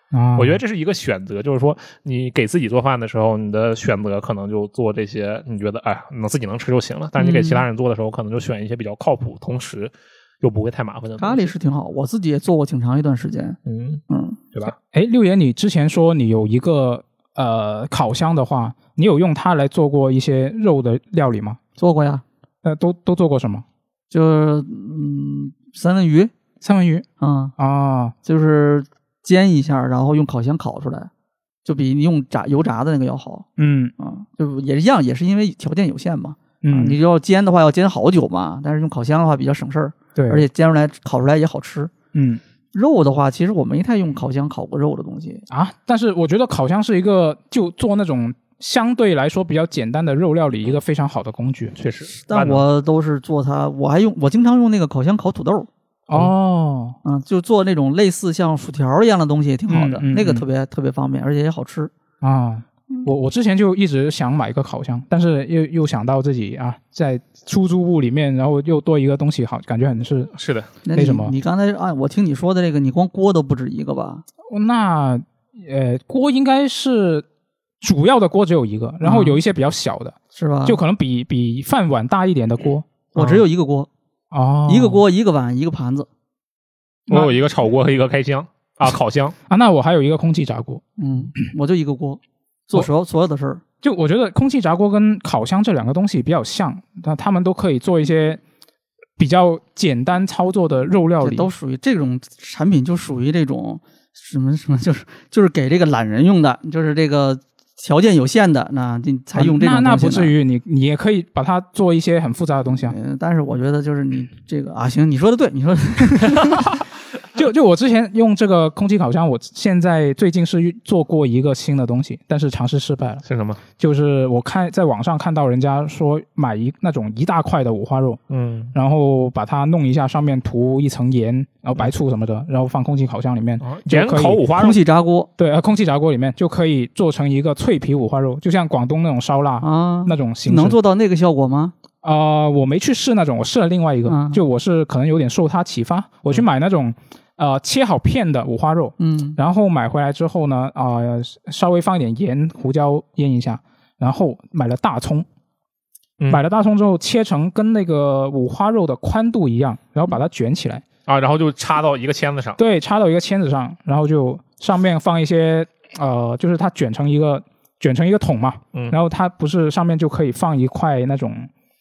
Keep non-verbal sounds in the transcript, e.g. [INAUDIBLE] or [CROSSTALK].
啊，我觉得这是一个选择，就是说你给自己做饭的时候，你的选择可能就做这些，你觉得哎，能自己能吃就行了。但是你给其他人做的时候，可能就选一些比较靠谱，同时又不会太麻烦的咖喱，是挺好，我自己也做过挺长一段时间。嗯，嗯，对吧？哎，六爷，你之前说你有一个呃烤箱的话，你有用它来做过一些肉的料理吗？做过呀，呃，都都做过什么？就是嗯，三文鱼，三文鱼嗯，啊，就是煎一下，然后用烤箱烤出来，就比你用炸油炸的那个要好。嗯嗯，就也一样，也是因为条件有限嘛。啊嗯，你要煎的话要煎好久嘛，但是用烤箱的话比较省事儿，对，而且煎出来烤出来也好吃。嗯肉的话，其实我没太用烤箱烤过肉的东西。啊，但是我觉得烤箱是一个就做那种相对来说比较简单的肉料理一个非常好的工具确实，但我都是做它，我还用我经常用那个烤箱烤土豆，哦。嗯，就做那种类似像薯条一样的东西，也挺好的，嗯嗯那个嗯特别特别方便，而且也好吃。啊，我我之前就一直想买一个烤箱，但是又又想到自己啊，在出租屋里面，然后又多一个东西好，感觉很是是的，那为你什么你刚才按我听你说的这个，你光锅都不止一个吧？那呃锅应该是。主要的锅只有一个，然后嗯有一些比较小的，是吧？就可能比比饭碗大一点的锅我只有一个锅，哦，一个锅，哦一个碗，一个盘子。我有一个炒锅和一个开箱啊，烤箱。啊，那我还有一个空气炸锅。嗯，我就一 [CLEARS THROAT] 个锅，做我所有所有的事儿。就我觉得空气炸锅跟烤箱这两个东西比较像，那他们都可以做一些比较简单操作的肉料这理，都属于这种产品，就属于这种什么什么，就是就是给这个懒人用的，就是这个条件有限的，那你才用这种啊那那不东西呢至于，你你也可以把它做一些很复杂的东西啊。嗯，但是我觉得就是你这个啊，行，你说的对，你说的就就我之前用这个空气烤箱，我现在最近是做过一个新的东西，但是尝试失败了。是什么？就是我看在网上看到人家说买一那种一大块的五花肉，嗯，然后把它弄一下，上面涂一层盐，然后白醋什么的，然后放空气烤箱里面。就啊盐可以烤五花肉空，气炸锅对，呃，空气炸锅里面就可以做成一个脆皮五花肉，就像广东那种烧腊、啊，那种形式。能做到那个效果吗？啊，我没去试那种，我试了另外一个，嗯就我是可能有点受它启发，我去买那种、呃切好片的五花肉，嗯，然后买回来之后呢，啊、稍微放一点盐、胡椒腌一下，然后买了大葱，嗯买了大葱之后切成跟那个五花肉的宽度一样，然后把它卷起来，啊，然后就插到一个签子上。对，插到一个签子上，然后就上面放一些呃，就是它卷成一个卷成一个桶嘛，嗯然后它不是上面就可以放一块那种